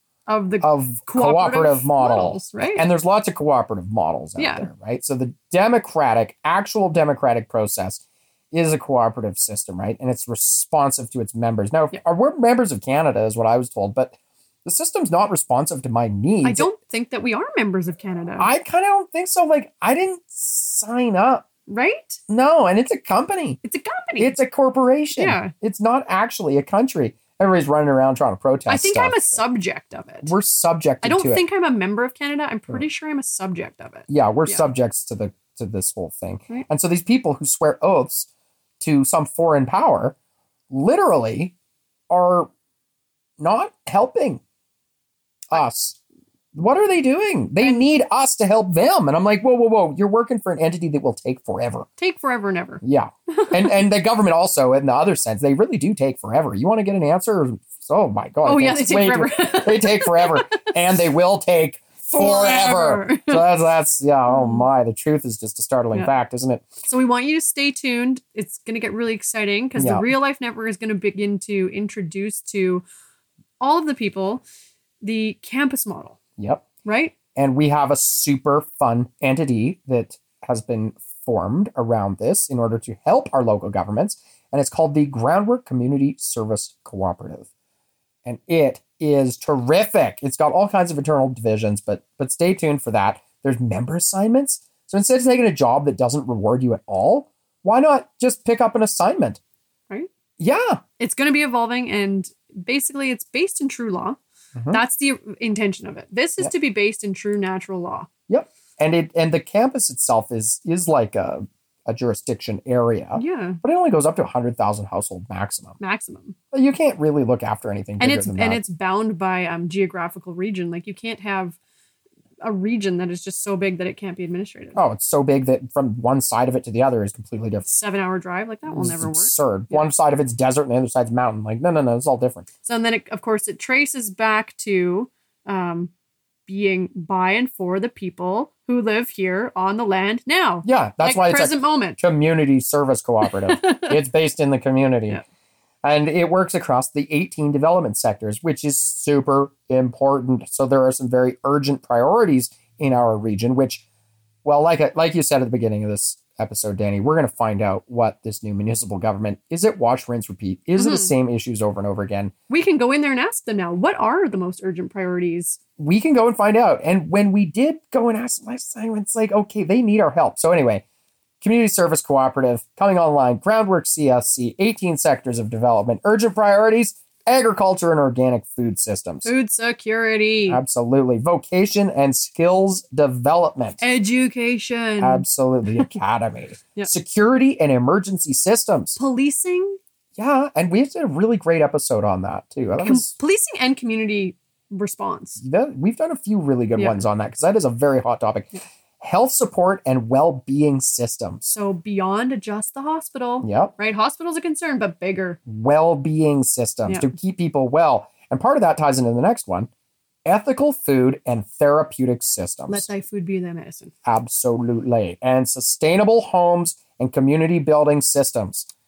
Of the of cooperative, Cooperative model. models, right. And there's lots of cooperative models out Yeah. there, right? So the democratic, actual democratic process is a cooperative system, right? And it's responsive to its members. Now, Yeah. are we're members of Canada, is what I was told, but the system's not responsive to my needs. I don't think that we are members of Canada, I kind of don't think so. Like, I didn't sign up. right? No, and it's a company. It's a company. It's a corporation. Yeah. It's not actually a country. Everybody's running around trying to protest. I think stuff. I'm a subject of it. We're subjected I don't to it. think I'm a member of Canada. I'm pretty sure I'm a subject of it. yeah, we're Yeah. subjects to the to this whole thing. Right. And so these people who swear oaths to some foreign power literally are not helping us. What are they doing? They need us to help them. And I'm like, whoa, whoa, whoa, you're working for an entity that will take forever. Take forever and ever. Yeah. And and the government also, in the other sense, they really do take forever. You want to get an answer? Oh my god. Oh yeah, they thanks. take Way too- forever. they take forever and they will take forever. Forever. so that's, that's yeah oh my the truth is just a startling Mm. Yeah. fact isn't it So we want you to stay tuned. It's going to get really exciting because Yeah. the Real Life Network is going to begin to introduce to all of the people the campus model, yep right? and we have a super fun entity that has been formed around this in order to help our local governments and it's called the groundwork community service cooperative and it is terrific it's got all kinds of internal divisions but but stay tuned for that there's member assignments so instead of taking a job that doesn't reward you at all why not just pick up an assignment Right. yeah It's going to be evolving and basically it's based in true law. Mhm. That's the intention of it. This is Yeah. to be based in true natural law. and it and the campus itself is is like a, a jurisdiction area Yeah, but it only goes up to 100000 household maximum maximum. you can't really look after anything and bigger it's than and that it's bound by um, geographical region. Like you can't have a region that is just so big that it can't be administrated. oh it's so big that from one side of it to the other is completely different Seven hour drive like that will It's never work. absurd Yeah. one side of it's desert and the other side's mountain like no no no it's all different So and then it, of course it traces back to um, being by and for the people who live here on the land now. yeah that's like why it's a present moment. community service cooperative. it's based in the community. Yeah. And it works across the 18 development sectors, which is super important. So there are some very urgent priorities in our region, which, well, like I- like you said at the beginning of this episode, Danny, we're going to find out what this new municipal government is. It wash, rinse, repeat. Is it the Mhm. same issues over and over again? We can go in there and ask them now. What are the most urgent priorities? we can go and find out. And when we did go and ask Life Science, like, okay, they need our help. So anyway, Community Service Cooperative coming online, Groundwork CSC, 18 sectors of development, urgent priorities, agriculture and organic food systems. Food security, Absolutely. Vocation and skills development. education, Absolutely. Academy. Yeah. Security and emergency systems. policing, Yeah. And we did a really great episode on that too. That com- was policing and community response. That, we've done a few really good Yeah. ones on that because that is a very hot topic. Health support and well being systems. So beyond just the hospital, Yep. right? Hospital's a concern, but bigger. Well being systems Yeah. to keep people well. And part of that ties into the next one ethical food and therapeutic systems. Let thy food be thy medicine. Absolutely. And sustainable homes and community building systems.